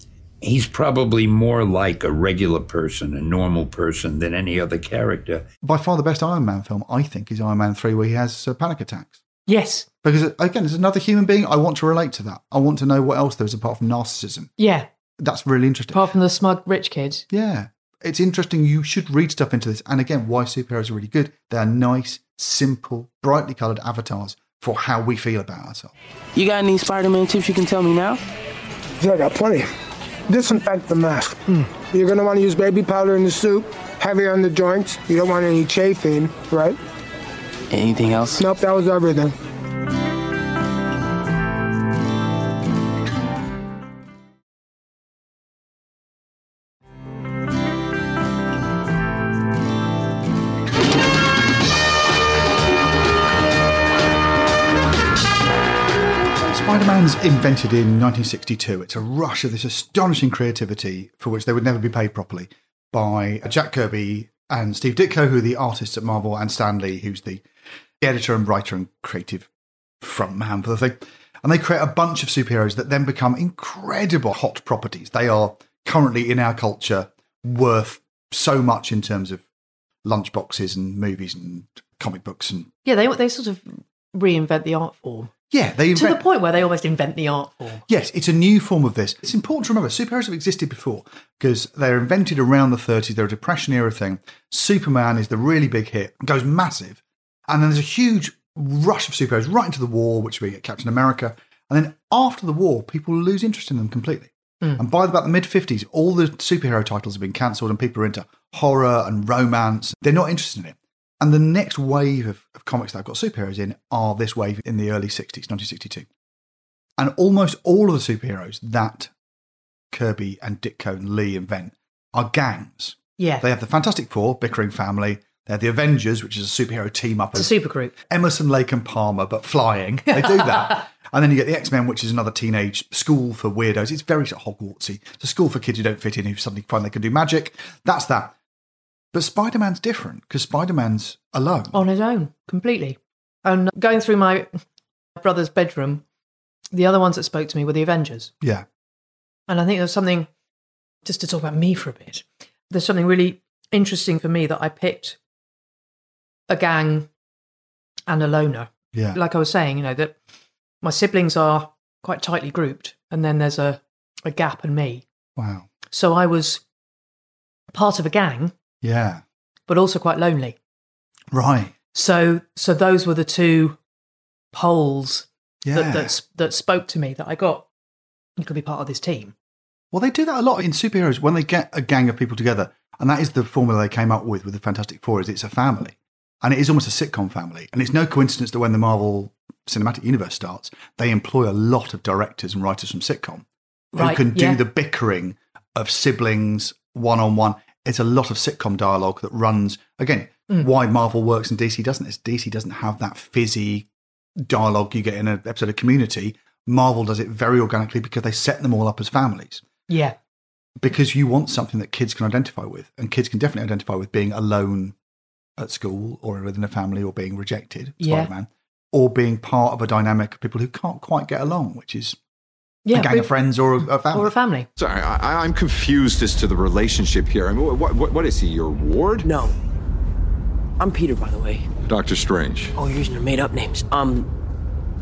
he's probably more like a regular person, a normal person, than any other character. By far the best Iron Man film, I think, is Iron Man 3, where he has uh, panic attacks. Yes. Because, uh, again, as another human being, I want to relate to that. I want to know what else there is apart from narcissism. Yeah. That's really interesting. Apart from the smug rich kid. Yeah. It's interesting. You should read stuff into this. And again, why superheroes are really good. They're nice, simple, brightly coloured avatars for how we feel about ourselves. You got any Spider Man tips you can tell me now? Yeah, I got plenty. Disinfect the mask. Hmm. You're gonna wanna use baby powder in the soup, heavy on the joints. You don't want any chafing, right? Anything else? Nope, that was everything. Spider Man's invented in 1962. It's a rush of this astonishing creativity for which they would never be paid properly by Jack Kirby and Steve Ditko, who are the artists at Marvel, and Stan Lee, who's the editor and writer and creative front man for the thing. And they create a bunch of superheroes that then become incredible hot properties. They are currently in our culture worth so much in terms of lunchboxes and movies and comic books and Yeah, they they sort of reinvent the art form. yeah, they to the invent- point where they almost invent the art form. Yes, it's a new form of this. It's important to remember superheroes have existed before because they're invented around the 30s. They're a Depression era thing. Superman is the really big hit, goes massive. And then there's a huge rush of superheroes right into the war, which we get Captain America. And then after the war, people lose interest in them completely. Mm. And by about the mid 50s, all the superhero titles have been cancelled and people are into horror and romance. They're not interested in it. And the next wave of, of comics that I've got superheroes in are this wave in the early 60s, 1962. And almost all of the superheroes that Kirby and Ditko and Lee invent are gangs. Yeah. They have the Fantastic Four, Bickering Family. They have the Avengers, which is a superhero team up. It's a supergroup. Emerson, Lake, and Palmer, but flying. They do that. and then you get the X Men, which is another teenage school for weirdos. It's very sort of Hogwartsy. It's a school for kids who don't fit in, who suddenly find they can do magic. That's that. But Spider Man's different because Spider Man's alone. on his own completely. And going through my brother's bedroom, the other ones that spoke to me were the Avengers. Yeah. And I think there's something, just to talk about me for a bit, there's something really interesting for me that I picked a gang and a loner. Yeah. Like I was saying, you know, that my siblings are quite tightly grouped, and then there's a, a gap and me. Wow. So I was part of a gang, Yeah. but also quite lonely. Right. So so those were the two polls Yeah. that, that s- that spoke to me that I got. You could be part of this team. Well, they do that a lot in superheroes when they get a gang of people together, and that is the formula they came up with with the Fantastic Four. Is it's a family, and it is almost a sitcom family. And it's no coincidence that when the Marvel Cinematic Universe starts, they employ a lot of directors and writers from sitcom who Right, can do yeah. the bickering of siblings one on one. It's a lot of sitcom dialogue that runs again. Mm. Why Marvel works and DC doesn't is DC doesn't have that fizzy dialogue you get in an episode of Community. Marvel does it very organically because they set them all up as families Yeah. because you want something that kids can identify with, and kids can definitely identify with being alone at school or within a family or being rejected, Yeah. Spider Man, or being part of a dynamic of people who can't quite get along, which is Yeah, a gang we- of friends or a, a family. Or a family. Sorry, I, I'm confused as to the relationship here. I mean, what, what, what is he, your ward? No. I'm Peter, by the way. Doctor Strange. Oh, you're using your made up names. Um,